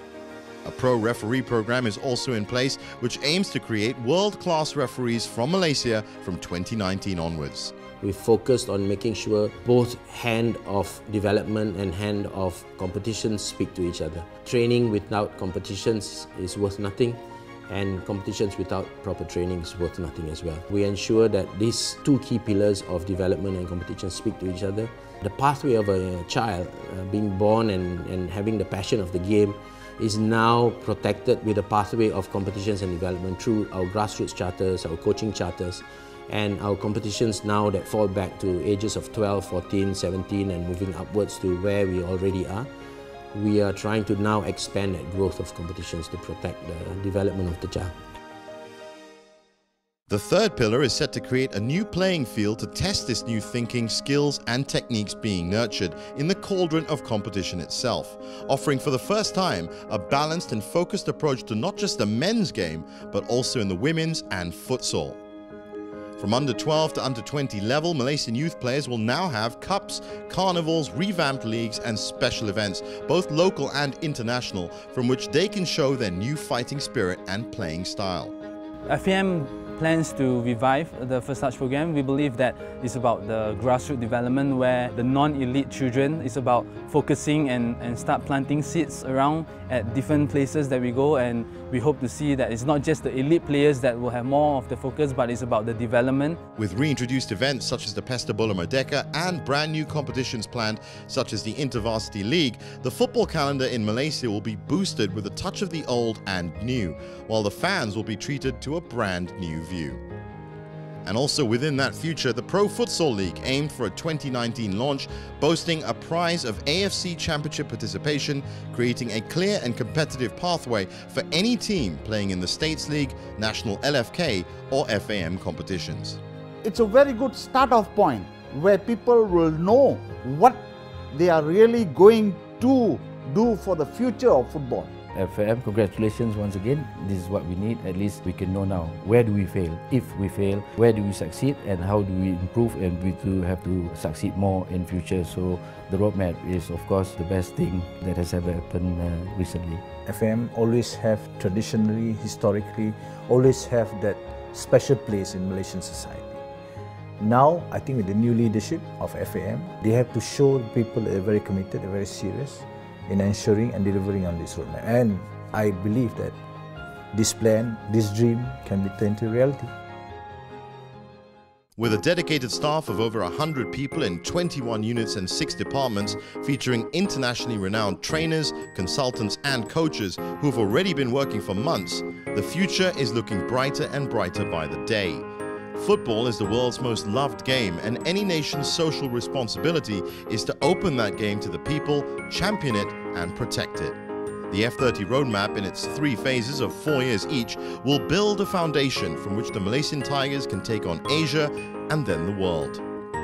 A pro referee program is also in place, which aims to create world class referees from Malaysia from 2019 onwards. We focused on making sure both hand of development and hand of competitions speak to each other. Training without competitions is worth nothing and competitions without proper training is worth nothing as well. We ensure that these two key pillars of development and competition speak to each other. The pathway of a child uh, being born and, and having the passion of the game is now protected with a pathway of competitions and development through our grassroots charters, our coaching charters, and our competitions now that fall back to ages of 12, 14, 17 and moving upwards to where we already are. We are trying to now expand that growth of competitions to protect the development of the child. The third pillar is set to create a new playing field to test this new thinking, skills, and techniques being nurtured in the cauldron of competition itself, offering for the first time a balanced and focused approach to not just the men's game, but also in the women's and futsal. From under 12 to under 20 level, Malaysian youth players will now have cups, carnivals, revamped leagues, and special events, both local and international, from which they can show their new fighting spirit and playing style. FAM plans to revive the First Touch program. We believe that it's about the grassroots development where the non-elite children is about focusing and, and start planting seeds around at different places that we go and we hope to see that it's not just the elite players that will have more of the focus but it's about the development. With reintroduced events such as the Pesta Bola Merdeka and brand new competitions planned such as the InterVarsity League, the football calendar in Malaysia will be boosted with a touch of the old and new, while the fans will be treated to a brand new view. And also within that future, the Pro Futsal League aimed for a 2019 launch, boasting a prize of AFC Championship participation, creating a clear and competitive pathway for any team playing in the States League, National LFK, or FAM competitions. It's a very good start-off point where people will know what they are really going to do for the future of football. FAM, congratulations once again. This is what we need. At least we can know now where do we fail. If we fail, where do we succeed and how do we improve and we do have to succeed more in future. So the roadmap is of course the best thing that has ever happened uh, recently. FAM always have traditionally, historically, always have that special place in Malaysian society. Now, I think with the new leadership of FAM, they have to show people they're very committed, they're very serious, in ensuring and delivering on this roadmap. And I believe that this plan, this dream can be turned into reality. With a dedicated staff of over 100 people in 21 units and 6 departments, featuring internationally renowned trainers, consultants, and coaches who have already been working for months, the future is looking brighter and brighter by the day. Football is the world's most loved game, and any nation's social responsibility is to open that game to the people, champion it, and protect it. The F30 roadmap, in its three phases of four years each, will build a foundation from which the Malaysian Tigers can take on Asia and then the world.